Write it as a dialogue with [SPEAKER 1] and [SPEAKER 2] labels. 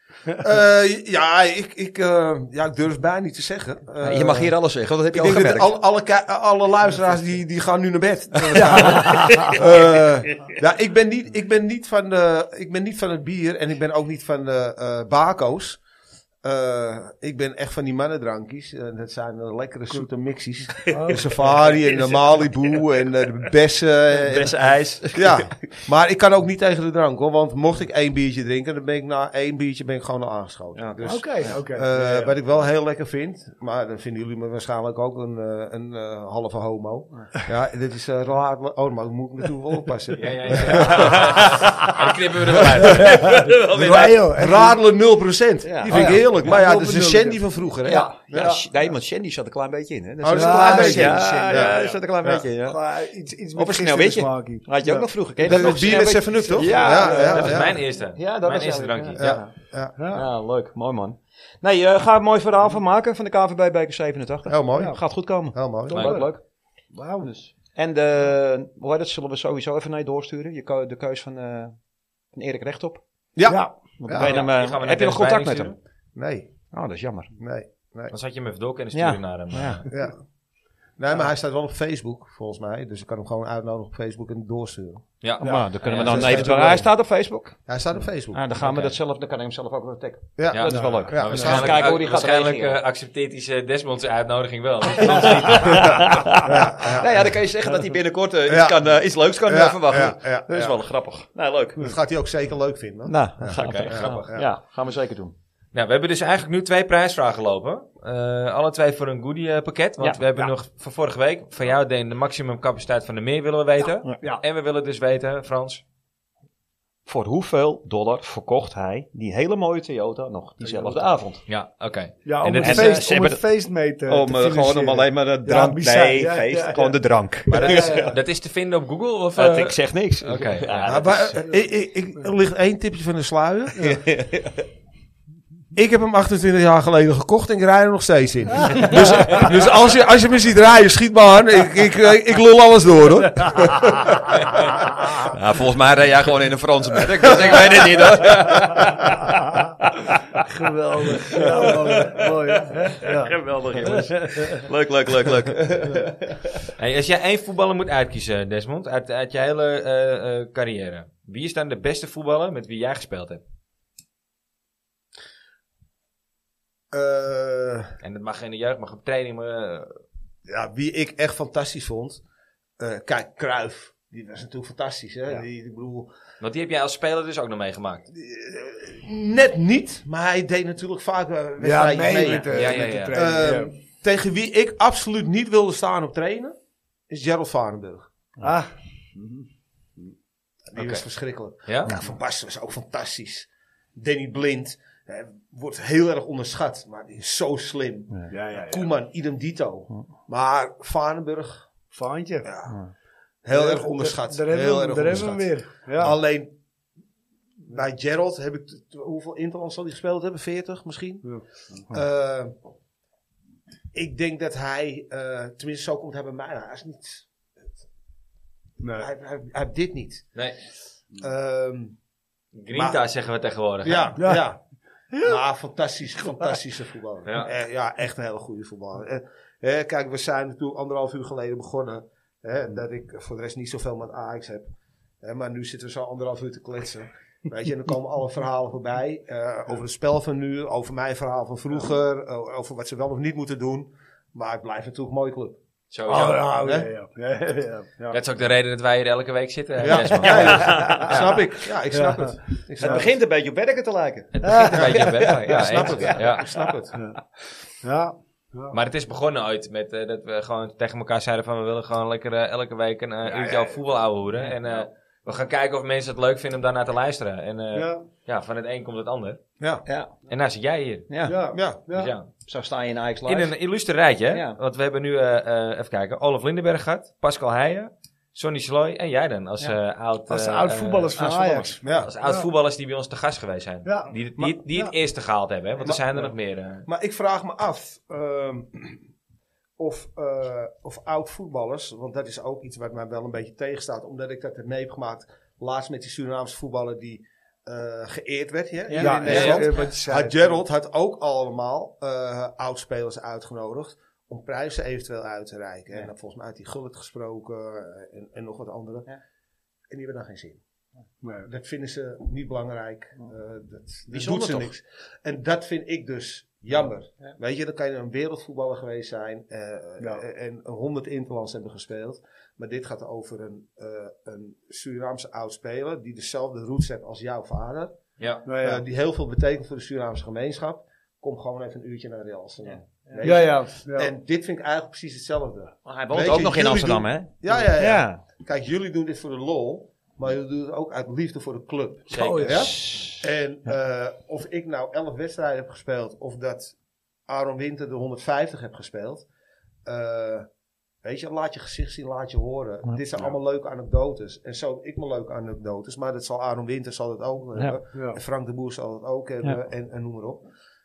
[SPEAKER 1] eh, ja, ik, ik, eh, ja, ik durf het bijna niet te zeggen. Eh,
[SPEAKER 2] je mag hier alles zeggen, want dat
[SPEAKER 1] Ik
[SPEAKER 2] heb je al
[SPEAKER 1] denk dat
[SPEAKER 2] gemerkt.
[SPEAKER 1] alle, alle, ki- alle luisteraars die, die gaan nu naar bed. ja. ja, ik, ben niet, ik, ben niet van de, ik ben niet van het bier en ik ben ook niet van de eh bako's. Eh, ik ben echt van die mannendrankjes. Eh, dat zijn eh, lekkere zoete mixies.
[SPEAKER 3] Oh.
[SPEAKER 1] De safari en de Malibu en eh, de bessen. en-
[SPEAKER 2] Beste ijs.
[SPEAKER 1] ja, maar ik kan ook niet tegen de drank hoor. Want mocht ik één biertje drinken, dan ben ik na één biertje ben ik gewoon al aangeschoten.
[SPEAKER 2] Ja.
[SPEAKER 1] dus,
[SPEAKER 3] oké. oké.
[SPEAKER 1] eh, Wat ik wel heel lekker vind, maar dan vinden jullie me waarschijnlijk ook een, eh, een eh, halve homo. Ja, dit is eh raar. Oh, maar ik moet natuurlijk wel oppassen.
[SPEAKER 4] Ja, ja, ja. En dan knippen we er wel uit.
[SPEAKER 3] Ja, joh, echt.
[SPEAKER 1] Radelen 0%. Die vind ik
[SPEAKER 3] ja.
[SPEAKER 1] heerlijk. Maar ja, dat is de
[SPEAKER 3] 0%,
[SPEAKER 1] Shandy
[SPEAKER 3] ja.
[SPEAKER 1] van vroeger. Hè?
[SPEAKER 3] Ja.
[SPEAKER 2] Ja, Sh- nee, maar Shandy zat een klein beetje in. Hè. Dat
[SPEAKER 1] Oh,
[SPEAKER 2] zat-
[SPEAKER 1] dat is een klein
[SPEAKER 3] Ja,
[SPEAKER 1] beetje.
[SPEAKER 2] ja,
[SPEAKER 3] Shandy,
[SPEAKER 2] ja,
[SPEAKER 3] Shandy, ja.
[SPEAKER 2] dat zat een klein beetje. Ja.
[SPEAKER 3] Maar iets, iets
[SPEAKER 2] Of
[SPEAKER 3] met
[SPEAKER 2] eh, een
[SPEAKER 3] gisteren
[SPEAKER 2] sneeuwwitje.
[SPEAKER 3] smaakje.
[SPEAKER 2] Had je ook
[SPEAKER 3] Ja.
[SPEAKER 2] nog vroeger. ken je
[SPEAKER 1] Dat is
[SPEAKER 2] nog
[SPEAKER 1] met bier met 7 Up, toch?
[SPEAKER 2] Ja,
[SPEAKER 1] ja,
[SPEAKER 4] Dat is
[SPEAKER 1] ja.
[SPEAKER 4] mijn eerste.
[SPEAKER 2] Ja, dat
[SPEAKER 4] mijn
[SPEAKER 2] was
[SPEAKER 4] eerste
[SPEAKER 2] eigenlijk,
[SPEAKER 4] drankje.
[SPEAKER 2] ja.
[SPEAKER 4] Ja.
[SPEAKER 2] Ja. leuk. Mooi man. Nee, eh, ga een mooi verhaal van maken van de KVB Beker 87.
[SPEAKER 1] Heel Oh, mooi.
[SPEAKER 2] Gaat goed komen.
[SPEAKER 1] Heel Oh, mooi.
[SPEAKER 4] Leuk.
[SPEAKER 2] Leuk, leuk. Wauw. Dus. En de, hoe heet dat, zullen we sowieso even naar je doorsturen. Je, keu- de keus van, eh van Erik Rechtop.
[SPEAKER 1] Ja.
[SPEAKER 3] Ja.
[SPEAKER 2] Want ben
[SPEAKER 1] Ja,
[SPEAKER 2] je
[SPEAKER 4] die
[SPEAKER 2] hem, eh,
[SPEAKER 4] gaan we naar
[SPEAKER 2] heb je
[SPEAKER 4] Dennis
[SPEAKER 2] nog contact met
[SPEAKER 4] Beiring
[SPEAKER 2] hem?
[SPEAKER 1] Nee,
[SPEAKER 2] Oh, dat is jammer.
[SPEAKER 1] nee.
[SPEAKER 4] Dan had je hem even door kunnen
[SPEAKER 2] Ja.
[SPEAKER 4] sturen naar hem.
[SPEAKER 2] Ja.
[SPEAKER 1] Ja. Nee, maar hij staat wel op Facebook, volgens mij. Dus ik kan hem gewoon uitnodigen op Facebook en doorsturen.
[SPEAKER 4] Ja.
[SPEAKER 2] Maar dan kunnen we
[SPEAKER 1] Ja,
[SPEAKER 2] dan
[SPEAKER 1] dat is
[SPEAKER 2] eventueel...
[SPEAKER 1] geen
[SPEAKER 2] Hij staat op Facebook.
[SPEAKER 1] Hij staat op Facebook.
[SPEAKER 2] Ah, dan gaan we dat zelf, dan kan ik hem zelf ook wel taggen.
[SPEAKER 1] Ja. nou,
[SPEAKER 4] Ja.
[SPEAKER 2] Dat is wel leuk.
[SPEAKER 1] Ja,
[SPEAKER 4] Maar
[SPEAKER 1] we
[SPEAKER 4] waarschijnlijk
[SPEAKER 2] kijken hoe die gaat
[SPEAKER 4] waarschijnlijk
[SPEAKER 2] reageren.
[SPEAKER 4] eh, accepteert hij eh, Desmond zijn uitnodiging wel.
[SPEAKER 2] Nou ja, dan kan je zeggen dat hij binnenkort eh, iets,
[SPEAKER 1] Ja.
[SPEAKER 2] kan, eh, iets leuks kan eh,
[SPEAKER 1] Ja,
[SPEAKER 2] verwachten.
[SPEAKER 1] ja, ja,
[SPEAKER 2] dat is
[SPEAKER 1] ja.
[SPEAKER 2] wel grappig. Nou, leuk.
[SPEAKER 1] Dat gaat hij ook zeker leuk vinden.
[SPEAKER 2] Nou,
[SPEAKER 4] Oké, grappig.
[SPEAKER 2] ja. gaan we zeker doen.
[SPEAKER 4] Nou, we hebben dus eigenlijk nu twee prijsvragen lopen. Eh, alle twee voor een goodie eh, pakket. Want
[SPEAKER 2] Ja,
[SPEAKER 4] we hebben
[SPEAKER 2] ja.
[SPEAKER 4] nog van vorige week, van jou Deen, de maximumcapaciteit van de meer willen we weten.
[SPEAKER 3] Ja.
[SPEAKER 4] En we willen dus weten, Frans,
[SPEAKER 2] Voor hoeveel dollar verkocht hij die hele mooie Toyota nog diezelfde avond?
[SPEAKER 4] ja, oké.
[SPEAKER 3] Ja,
[SPEAKER 4] En
[SPEAKER 3] om,
[SPEAKER 4] dat
[SPEAKER 3] het
[SPEAKER 4] is-
[SPEAKER 2] ze-
[SPEAKER 3] feest,
[SPEAKER 2] ze
[SPEAKER 3] om
[SPEAKER 2] hebben
[SPEAKER 3] het feest mee te
[SPEAKER 2] om
[SPEAKER 3] te
[SPEAKER 2] eh, gewoon om
[SPEAKER 3] financieren.
[SPEAKER 2] alleen maar de drank.
[SPEAKER 3] bizar.
[SPEAKER 2] nee,
[SPEAKER 3] Ja,
[SPEAKER 2] feest.
[SPEAKER 3] ja, ja.
[SPEAKER 2] Gewoon de drank.
[SPEAKER 4] Maar dat is,
[SPEAKER 3] Ja, ja.
[SPEAKER 4] dat is te vinden op Google? Of,
[SPEAKER 2] Dat-
[SPEAKER 4] eh,
[SPEAKER 2] ik zeg niks.
[SPEAKER 4] Oké.
[SPEAKER 2] Ja,
[SPEAKER 1] Ja,
[SPEAKER 2] dat
[SPEAKER 1] maar,
[SPEAKER 2] is-
[SPEAKER 1] eh, ik, ik, ik- er ligt één tipje van de sluier. Ik heb hem 28 jaar geleden gekocht en ik rij er nog steeds in. Dus, dus als, je, als je me ziet rijden, schiet me aan. Ik, ik, eh, ik lul alles door hoor.
[SPEAKER 2] Ja, volgens mij rij jij gewoon in een Franse merk. Dus ik weet het niet hoor.
[SPEAKER 3] Geweldig. Ja, mooi. mooi, hè? Ja.
[SPEAKER 2] Geweldig jongens. Leuk, leuk, leuk, leuk.
[SPEAKER 4] Hey, als jij één voetballer moet uitkiezen, Desmond, uit, uit je hele eh, eh, carrière. Wie is dan de beste voetballer met wie jij gespeeld hebt?
[SPEAKER 1] Eh,
[SPEAKER 4] En dat mag in de jeugd, mag op training. maar, eh,
[SPEAKER 1] ja, wie ik echt fantastisch vond. eh, kijk, Kruif. Die was natuurlijk fantastisch. Hè? Die, ik bedoel, eh,
[SPEAKER 4] want die heb jij als speler dus ook nog meegemaakt.
[SPEAKER 1] net niet, maar hij deed natuurlijk vaak eh,
[SPEAKER 3] Ja,
[SPEAKER 1] wedstrijden
[SPEAKER 3] mee
[SPEAKER 1] mee.
[SPEAKER 3] met de,
[SPEAKER 4] Ja, ja,
[SPEAKER 3] met de
[SPEAKER 4] ja.
[SPEAKER 3] training,
[SPEAKER 1] Eh, Tegen wie ik absoluut niet wilde staan op trainen, is Gerald Varenburg.
[SPEAKER 3] ja. Ah,
[SPEAKER 1] Die
[SPEAKER 4] Oké.
[SPEAKER 1] was verschrikkelijk.
[SPEAKER 4] Ja?
[SPEAKER 1] Nou, Van Basten was ook fantastisch. Danny Blind eh, wordt heel erg onderschat, maar die is zo slim.
[SPEAKER 3] ja, ja, ja.
[SPEAKER 1] Koeman, idem dito. Maar Varenburg,
[SPEAKER 3] Vaantje.
[SPEAKER 1] heel
[SPEAKER 3] Ja,
[SPEAKER 1] erg onderschat.
[SPEAKER 3] Daar hebben
[SPEAKER 1] heel
[SPEAKER 3] we hem-
[SPEAKER 1] erg
[SPEAKER 3] daar hebben we
[SPEAKER 1] onderschat.
[SPEAKER 3] hem weer. Ja.
[SPEAKER 1] Alleen bij Gerald heb ik. t- t- Hoeveel Interlands zal hij gespeeld hebben? 40 misschien?
[SPEAKER 3] Ja.
[SPEAKER 1] Eh, ik denk dat hij. eh, tenminste, zo komt hij bij mij. Hij is Nou, niet.
[SPEAKER 3] Nee.
[SPEAKER 1] Hij, hij, hij heeft dit niet.
[SPEAKER 4] Nee.
[SPEAKER 1] Ehm,
[SPEAKER 4] Grinta
[SPEAKER 1] Maar-
[SPEAKER 4] zeggen we tegenwoordig. hè?
[SPEAKER 1] ja,
[SPEAKER 3] Ja.
[SPEAKER 1] ja. Maar fantastisch, fantastische voetballer.
[SPEAKER 4] Ja.
[SPEAKER 1] Ja. ja, echt een hele goede voetballer. Eh, eh, kijk, we zijn natuurlijk anderhalf uur geleden begonnen. hè, dat ik voor de rest niet zoveel met Ajax heb. Hè, maar nu zitten we zo anderhalf uur te kletsen. Weet je, en dan komen alle verhalen voorbij. eh, over het spel van nu, over mijn verhaal van vroeger. o- Over wat ze wel of niet moeten doen. Maar het blijft natuurlijk een mooie club.
[SPEAKER 4] Sowieso.
[SPEAKER 1] Oh, ja,
[SPEAKER 3] Oh, Ja, ja, ja, ja, ja.
[SPEAKER 4] Dat is ook de reden dat wij hier elke week zitten.
[SPEAKER 1] Ja,
[SPEAKER 4] Jesper.
[SPEAKER 1] ja, ja, snap ik. Ja, ik snap
[SPEAKER 3] Ja.
[SPEAKER 1] het. Ik
[SPEAKER 2] Het
[SPEAKER 1] snap het.
[SPEAKER 2] begint een beetje op Werken te lijken.
[SPEAKER 4] Het begint een beetje op weg. Ja,
[SPEAKER 1] snap
[SPEAKER 4] eens.
[SPEAKER 1] het.
[SPEAKER 4] Ja.
[SPEAKER 1] Ik snap het.
[SPEAKER 3] Ja.
[SPEAKER 4] Maar het is begonnen ooit met eh, dat we gewoon tegen elkaar zeiden van we willen gewoon lekker eh, elke week een eh, uurtje al voetbal ouwehoeren. En eh, we gaan kijken of mensen het leuk vinden om daarnaar te luisteren. En eh, ja.
[SPEAKER 3] Ja.
[SPEAKER 4] van het een komt het ander.
[SPEAKER 2] Ja,
[SPEAKER 4] En nou zit jij hier.
[SPEAKER 2] ja.
[SPEAKER 3] Ja.
[SPEAKER 1] Ja,
[SPEAKER 4] Dus
[SPEAKER 3] Ja.
[SPEAKER 4] ja.
[SPEAKER 2] Zo sta je in Ajax Live.
[SPEAKER 4] In een illustre rijtje, hè?
[SPEAKER 2] Ja.
[SPEAKER 4] want we hebben nu, eh, eh, even kijken, Olaf Lindenberg gehad, Pascal Heijen, Sonny Sloy en jij dan als
[SPEAKER 2] Ja.
[SPEAKER 4] eh, oud...
[SPEAKER 3] Als de
[SPEAKER 4] eh,
[SPEAKER 3] oud
[SPEAKER 4] eh,
[SPEAKER 3] voetballers van
[SPEAKER 4] oud
[SPEAKER 3] Ajax.
[SPEAKER 1] ja.
[SPEAKER 4] Als oud
[SPEAKER 3] Ja.
[SPEAKER 4] voetballers die bij ons te gast geweest zijn.
[SPEAKER 3] Ja.
[SPEAKER 4] Die, die,
[SPEAKER 1] Maar-
[SPEAKER 4] die het eerste gehaald hebben, hè? want er
[SPEAKER 1] Maar-
[SPEAKER 4] zijn er nog meer. eh.
[SPEAKER 1] Maar ik vraag me af ehm, of, eh, of oud voetballers, want dat is ook iets wat mij wel een beetje tegenstaat, omdat ik dat heb meegemaakt laatst met die Surinaamse voetballer die eh, geëerd werd hier hier
[SPEAKER 3] Ja,
[SPEAKER 1] in Nederland.
[SPEAKER 3] eh, wat je zei.
[SPEAKER 1] had Gerald had ook allemaal eh oudspelers uitgenodigd om prijzen eventueel uit te reiken. En dan volgens mij had hij Gullit gesproken eh, en, en nog wat andere.
[SPEAKER 2] Ja.
[SPEAKER 1] En die hebben daar geen zin.
[SPEAKER 3] Nee.
[SPEAKER 1] Dat vinden ze niet belangrijk. Eh, dat dat doet
[SPEAKER 2] Bijzonder
[SPEAKER 1] ze
[SPEAKER 2] toch?
[SPEAKER 1] niks. En dat vind ik dus jammer.
[SPEAKER 2] Ja.
[SPEAKER 1] Weet je, dan kan je een wereldvoetballer geweest zijn eh,
[SPEAKER 3] Ja.
[SPEAKER 1] eh, en 100 interlands hebben gespeeld. Maar dit gaat over een, eh een Surinaamse oudspeler die dezelfde roots heeft als jouw vader.
[SPEAKER 4] Ja.
[SPEAKER 3] Nou ja.
[SPEAKER 1] Eh, die heel veel betekent voor de Surinaamse gemeenschap. Kom gewoon even een uurtje naar Real Amsterdam. Weet je?
[SPEAKER 3] Ja, ja. ja.
[SPEAKER 1] En dit vind ik eigenlijk precies hetzelfde.
[SPEAKER 2] Maar hij woont
[SPEAKER 1] Weet
[SPEAKER 2] ook
[SPEAKER 1] je,
[SPEAKER 2] nog in
[SPEAKER 1] jullie
[SPEAKER 2] Amsterdam,
[SPEAKER 1] doen-
[SPEAKER 2] hè?
[SPEAKER 1] Ja, ja, ja,
[SPEAKER 2] Ja.
[SPEAKER 1] Kijk, jullie doen dit voor de lol. Maar jullie doen het ook uit liefde voor de club.
[SPEAKER 4] Zeker.
[SPEAKER 3] Oh,
[SPEAKER 1] Ja? En eh, of ik nou 11 wedstrijden heb gespeeld, of dat Aaron Winter de 150 heb gespeeld. eh, weet je, laat je gezicht zien, laat je horen. Dit zijn allemaal leuke anekdotes. En zo heb ik mijn leuke anekdotes, maar dat zal Aaron Winter zal het ook eh, hebben.
[SPEAKER 3] Ja.
[SPEAKER 1] En Frank de Boer zal het ook hebben. En, en noem maar op.